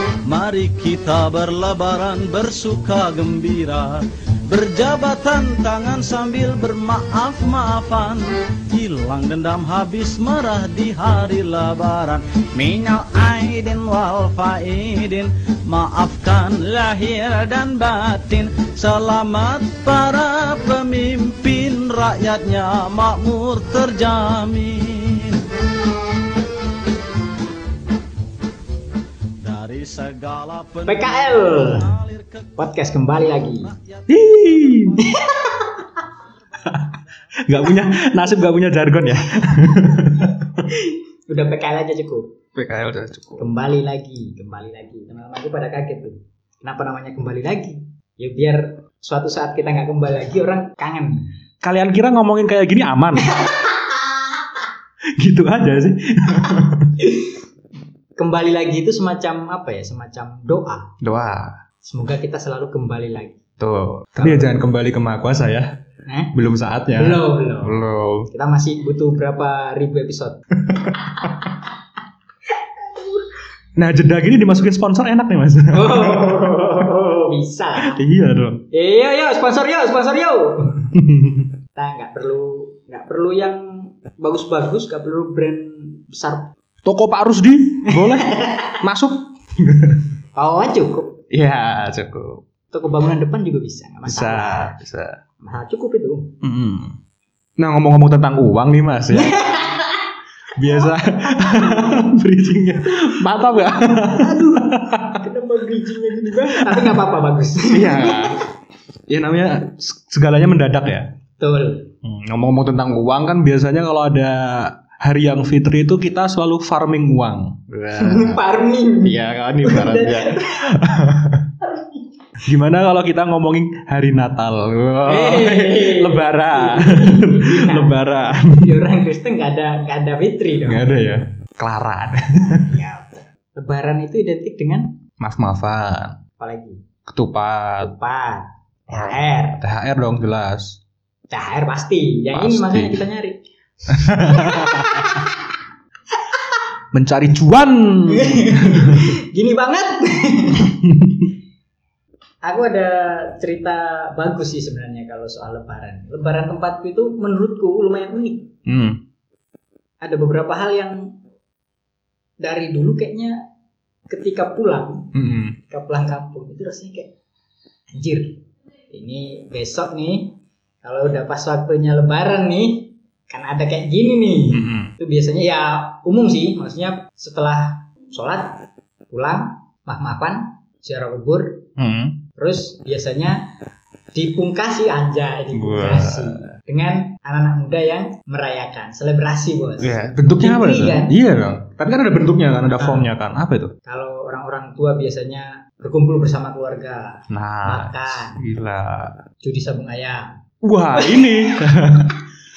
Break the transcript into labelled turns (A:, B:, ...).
A: Mari kita berlebaran bersuka gembira Berjabatan tangan sambil bermaaf-maafan Hilang dendam habis merah di hari lebaran Minal aidin wal faidin Maafkan lahir dan batin Selamat para pemimpin Rakyatnya makmur terjamin Dari segala pen-
B: PKL.
A: mengalir ke
B: Podcast kembali lagi.
A: rakyat
C: Ih. nggak punya nasib nggak punya jargon ya
B: Udah PKL aja cukup.
C: PKL udah cukup
B: Kembali lagi, kembali lagi. Teman-teman aku pada kaget tuh. Kenapa namanya kembali lagi? Ya biar suatu saat kita nggak kembali lagi orang kangen.
C: kalian kira ngomongin kayak gini aman gitu aja sih
B: Kembali lagi itu semacam apa ya? Semacam doa.
C: doa
B: Semoga kita selalu kembali lagi.
C: tuh tapi ya jangan kembali ke maha kuasa ya
B: Hah?
C: belum saatnya
B: Belum, belum.
C: belum
B: Kita masih butuh berapa ribu episode.
C: nah jeda gini dimasukin sponsor enak nih mas
B: Oh, Bisa.
C: iya dong
B: Iya, yo, sponsor yo, sponsor yo. Kita nggak perlu, nggak perlu yang bagus-bagus, nggak perlu brand besar.
C: toko Pak Rusdi boleh masuk
B: Oh, cukup.
C: ya cukup
B: Toko bangunan depan juga bisa, nggak masalah.
C: bisa
B: Masalah cukup itu.
A: Hmm.
C: Mm. Nah ngomong-ngomong tentang uang nih mas ya Biasa Bridgingnya Mantap gak?
B: Kenapa bijinya gini banget? Tapi nggak apa-apa, bagus.
C: Iya Ya namanya segalanya mendadak ya
B: Betul.
C: Hmm, Ngomong-ngomong tentang uang kan biasanya kalau ada hari yang fitri itu kita selalu farming uang
B: Farming.
C: Iya kan ibaratnya Gimana kalau kita ngomongin hari Natal Wow.
B: Hey.
C: Lebaran Lebaran
B: Nah, Di orang Kristen nggak ada, nggak ada fitri dong.
C: Gak ada ya Kelaran
B: Ya. Lebaran itu identik dengan
C: Maaf-maafan
B: apalagi?
C: ketupat
B: Empat. THR.
C: THR dong jelas
B: THR pasti. Yang ini
C: Pasti.
B: makanya kita nyari.
C: mencari cuan
B: Gini banget. Aku ada cerita bagus sih sebenarnya kalau soal lebaran. Lebaran tempatku itu menurutku lumayan unik.
C: hmm.
B: Ada beberapa hal yang dari dulu kayaknya ketika pulang,
C: Mm-mm.
B: ketika pulang kampung itu rasanya kayak anjir. Ini besok nih kalau udah pas waktunya lebaran nih kan ada kayak gini nih.
C: Mm-mm.
B: itu biasanya ya umum sih maksudnya setelah sholat pulang mah mapan ziarah kubur
C: Mm.
B: terus biasanya dipungkasi anjay dipungkasi dengan anak-anak muda yang merayakan selebrasi bos
C: Iya, bentuknya apa
B: Fitri
C: itu?
B: Ya, kan?
C: Iya dong. Tapi kan ada bentuknya kan, ada
B: Ah.
C: formnya kan. Apa itu?
B: kalau orang-orang tua biasanya berkumpul bersama keluarga
C: Nah,
B: Makan.
C: gila.
B: judi sabung ayam
C: Wah, ini